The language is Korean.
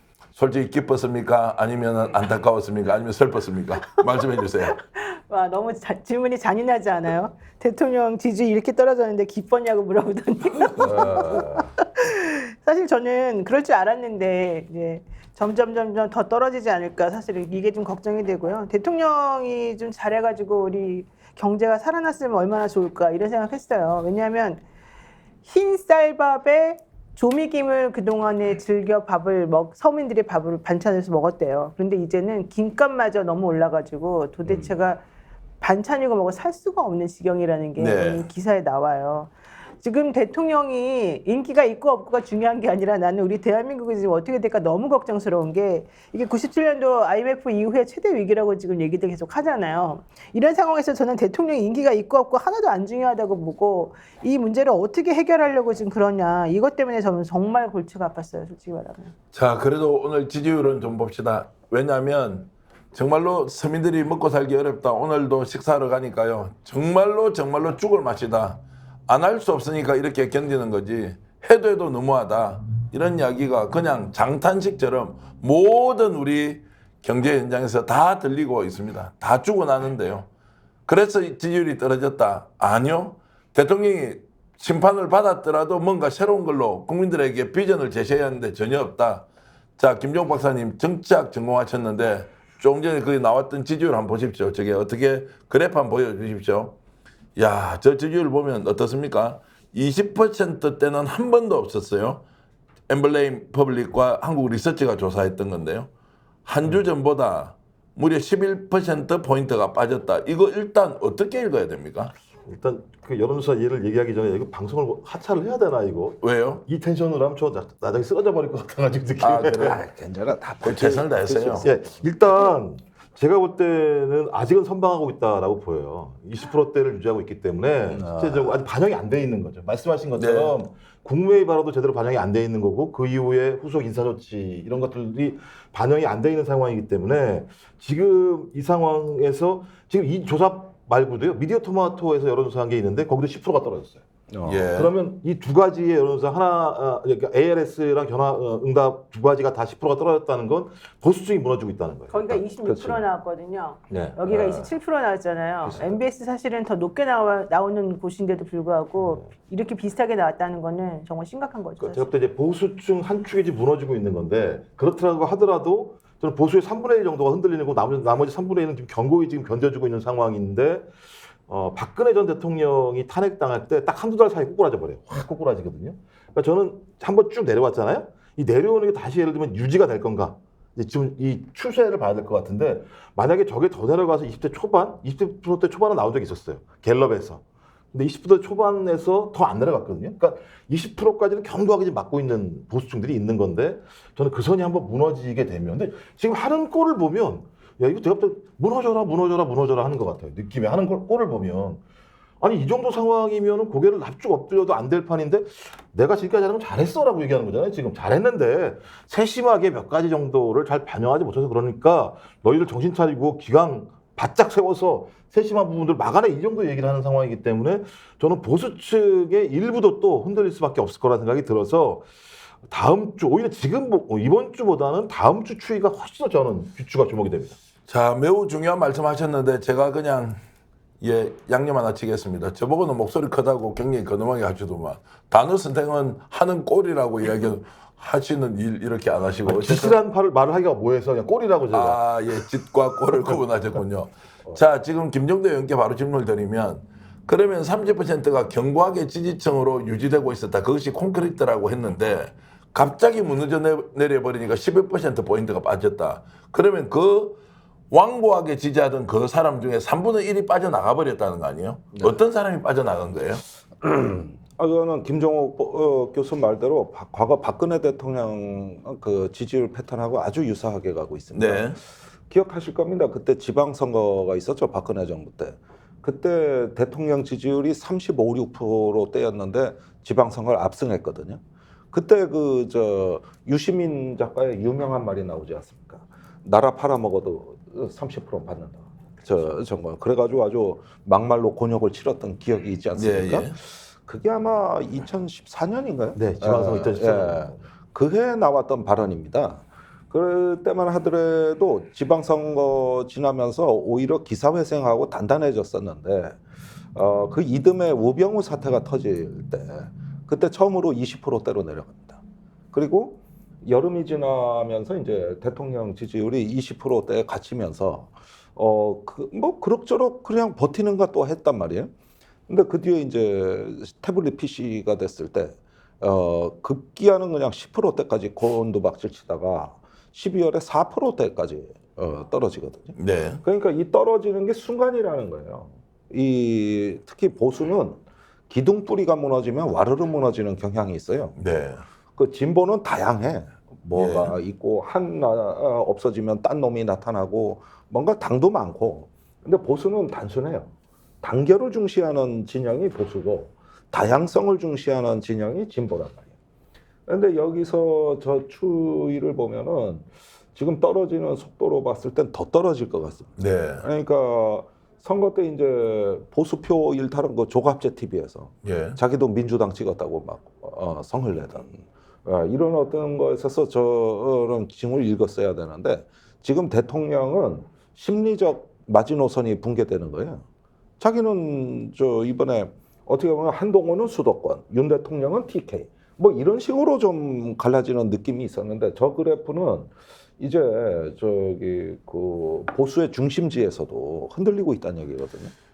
솔직히 기뻤습니까? 아니면 안타까웠습니까? 아니면 슬펐습니까? 말씀해 주세요. 와 너무 자- 질문이 잔인하지 않아요? 대통령 지지 이렇게 떨어졌는데 기뻤냐고 물어보더니 어, 사실 저는 그럴 줄 알았는데 이제 점점 점점 더 떨어지지 않을까 사실 이게 좀 걱정이 되고요. 대통령이 좀 잘해가지고 우리 경제가 살아났으면 얼마나 좋을까 이런 생각했어요. 왜냐하면 흰 쌀밥에 조미김을 그동안에 즐겨 밥을 먹 서민들이 밥을 반찬에서 먹었대요. 그런데 이제는 김값마저 너무 올라가지고 도대체가 반찬이고 뭐고 살 수가 없는 지경이라는 게 네. 이 기사에 나와요. 지금 대통령이 인기가 있고 없고가 중요한 게 아니라 나는 우리 대한민국이 지금 어떻게 될까 너무 걱정스러운 게 이게 97년도 IMF 이후에 최대 위기라고 지금 얘기들 계속 하잖아요. 이런 상황에서 저는 대통령 인기가 있고 없고 하나도 안 중요하다고 보고 이 문제를 어떻게 해결하려고 지금 그러냐 이것 때문에 저는 정말 골치가 아팠어요 솔직히 말하면. 자, 그래도 오늘 지지율은 좀 봅시다. 왜냐하면 정말로 서민들이 먹고 살기 어렵다. 오늘도 식사하러 가니까요. 정말로 정말로 죽을 맛이다. 안 할 수 없으니까 이렇게 견디는 거지. 해도 해도 너무하다. 이런 이야기가 그냥 장탄식처럼 모든 우리 경제 현장에서 다 들리고 있습니다. 다 죽어나는데요. 그래서 이 지지율이 떨어졌다. 아니요. 대통령이 심판을 받았더라도 뭔가 새로운 걸로 국민들에게 비전을 제시해야 하는데 전혀 없다. 자, 김종 박사님 정치학 전공하셨는데 조금 전에 거기 나왔던 지지율 한번 보십시오. 저게 어떻게 그래프 한번 보여주십시오. 야, 저 지지율 보면 어떻습니까? 20% 때는 한 번도 없었어요. 엠블레임 퍼블릭과 한국 리서치가 조사했던 건데요. 한 주 전보다 무려 11% 포인트가 빠졌다. 이거 일단 어떻게 읽어야 됩니까? 일단 그 여론조사 예를 얘기하기 전에 이거 방송을 하차를 해야 되나 이거 왜요? 이 텐션으로 하면 저 나- 나중에 쓰러져 버릴 것 같아가지고 느낌이 아, 그래요? 아, 괜찮아. 다 거의 최선을 다했어요. 예, 일단 제가 볼 때는 아직은 선방하고 있다라고 보여요. 20%대를 유지하고 있기 때문에 실제적으로 아직 반영이 안 돼 있는 거죠. 말씀하신 것처럼 네. 국무회의 발언도 제대로 반영이 안 돼 있는 거고 그 이후에 후속 인사 조치 이런 것들이 반영이 안 돼 있는 상황이기 때문에 지금 이 상황에서 지금 이 조사 말고도요 미디어 토마토에서 여론조사한 게 있는데 거기도 10%가 떨어졌어요. 어. 예. 그러면 이 두 가지의 여론조사 하나 어, 그러니까 ALS랑 전화 어, 응답 두 가지가 다 10%가 떨어졌다는 건 보수층이 무너지고 있다는 거예요. 거기가 26% 그렇지. 나왔거든요. 네. 여기가 아. 27% 나왔잖아요. 그렇죠. MBS 사실은 더 높게 나와, 나오는 곳인데도 불구하고 네. 이렇게 비슷하게 나왔다는 거는 정말 심각한 거죠. 그러니까. 제가 볼 때 이제 보수층 한 축이 지금 무너지고 있는 건데 그렇더라고 하더라도 저는 보수의 3분의 1 정도가 흔들리는 거 나머지 나머지 3분의 1은 지금 견고히 지금 견뎌주고 있는 상황인데 어, 박근혜 전 대통령이 탄핵당할 때 딱 한두 달 사이 꼬꾸라져 버려요. 확 꼬꾸라지거든요. 그러니까 저는 한번 쭉 내려왔잖아요. 이 내려오는 게 다시 예를 들면 유지가 될 건가? 이제 지금 이 추세를 봐야 될 것 같은데 만약에 저게 더 내려가서 20대 초반, 20대 초반에 나온 적이 있었어요. 갤럽에서. 근데 20대 초반에서 더 안 내려갔거든요. 그러니까 20%까지는 견고하게 지금 막고 있는 보수층들이 있는 건데 저는 그 선이 한번 무너지게 되면 근데 지금 하는 꼴을 보면 야 이거 볼때 무너져라 무너져라 무너져라 하는 것 같아요. 느낌이 하는 꼴, 꼴을 보면 아니 이 정도 상황이면은 고개를 납죽 엎드려도 안 될 판인데 내가 지금까지 하는 건 잘했어라고 얘기하는 거잖아요. 지금 잘했는데 세심하게 몇 가지 정도를 잘 반영하지 못해서 그러니까 너희들 정신 차리고 기강 바짝 세워서 세심한 부분들 막아내 이 정도 얘기를 하는 상황이기 때문에 저는 보수 측의 일부도 또 흔들릴 수밖에 없을 거라 생각이 들어서 다음 주 오히려 지금 보- 어, 이번 주보다는 다음 주 추이가 훨씬 더 저는 귀추가 주목이 됩니다. 자, 매우 중요한 말씀하셨는데 제가 그냥 예 양념 하나 치겠습니다. 저보고는 목소리 크다고 굉장히 거놈하게 하시더만 단어 선택은 하는 꼴이라고 이야기 하시는 일 이렇게 안 하시고 어쨌든 지시란 말을, 말을 하기가 뭐해서 그냥 꼴이라고 제가 아, 예, 짓과 꼴을 구분하셨군요. 자, 지금 김정대 의원께 바로 질문을 드리면 그러면 30%가 견고하게 지지층으로 유지되고 있었다. 그것이 콘크리트라고 했는데 갑자기 무너져 내- 내려버리니까 11% 포인트가 빠졌다. 그러면 그 완고하게 지지하던 그 사람 중에 3분의 1이 빠져나가 버렸다는 거 아니에요? 어떤 사람이 빠져나간 거예요? 아, 그거는 김종옥 어, 교수 말대로 바- 과거 박근혜 대통령 그 지지율 패턴하고 아주 유사하게 가고 있습니다. 네. 기억하실 겁니다. 그때 지방선거가 있었죠. 박근혜 정부 때. 그때 대통령 지지율이 35, 6%대였는데 지방선거를 압승했거든요. 그때 그 저 유시민 작가의 유명한 말이 나오지 않습니까? 나라 팔아먹어도 30% 받는다. 저 정말 그래가지고 아주 막말로 곤욕을 치렀던 기억이 있지 않습니까? 예, 예. 그게 아마 2014년인가요? 네, 지방선거 2014년. 그해 나왔던 발언입니다. 그때만 하더라도 지방선거 지나면서 오히려 기사회생하고 단단해졌었는데 어, 그 이듬해 우병우 사태가 터질 때 그때 처음으로 20%대로 내려갑니다. 그리고 여름이 지나면서 이제 대통령 지지율이 20%대에 갇히면서 어, 그, 뭐 그럭저럭 그냥 버티는가 또 했단 말이에요. 근데 그 뒤에 이제 태블릿 PC가 됐을 때 어, 급기야는 그냥 10%대까지 곤두박질 치다가 12월에 4%대까지 어, 떨어지거든요. 네. 그러니까 이 떨어지는 게 순간이라는 거예요. 이 특히 보수는 기둥 뿌리가 무너지면 와르르 무너지는 경향이 있어요. 네. 그 진보는 다양해. 뭐가 있고 하나 없어지면 딴 놈이 나타나고 뭔가 당도 많고. 근데 보수는 단순해요. 단결을 중시하는 진영이 보수고 다양성을 중시하는 진영이 진보란 말이에요. 근데 여기서 저 추이를 보면은 지금 떨어지는 속도로 봤을 땐 더 떨어질 것 같습니다. 네. 그러니까 선거 때 이제 보수표 일탈한 거 조갑제 TV에서 예. 자기도 민주당 찍었다고 막 어, 성을 내던 어, 이런 어떤 거에 있어서 저런 징을 읽었어야 되는데 지금 대통령은 심리적 마지노선이 붕괴되는 거예요. 자기는 저 이번에 어떻게 보면 한동훈은 수도권, 윤 대통령은 TK 뭐 이런 식으로 좀 갈라지는 느낌이 있었는데 저 그래프는 이제 저기 그 보수의 중심지에서도 흔들리고 있다는 얘기거든요.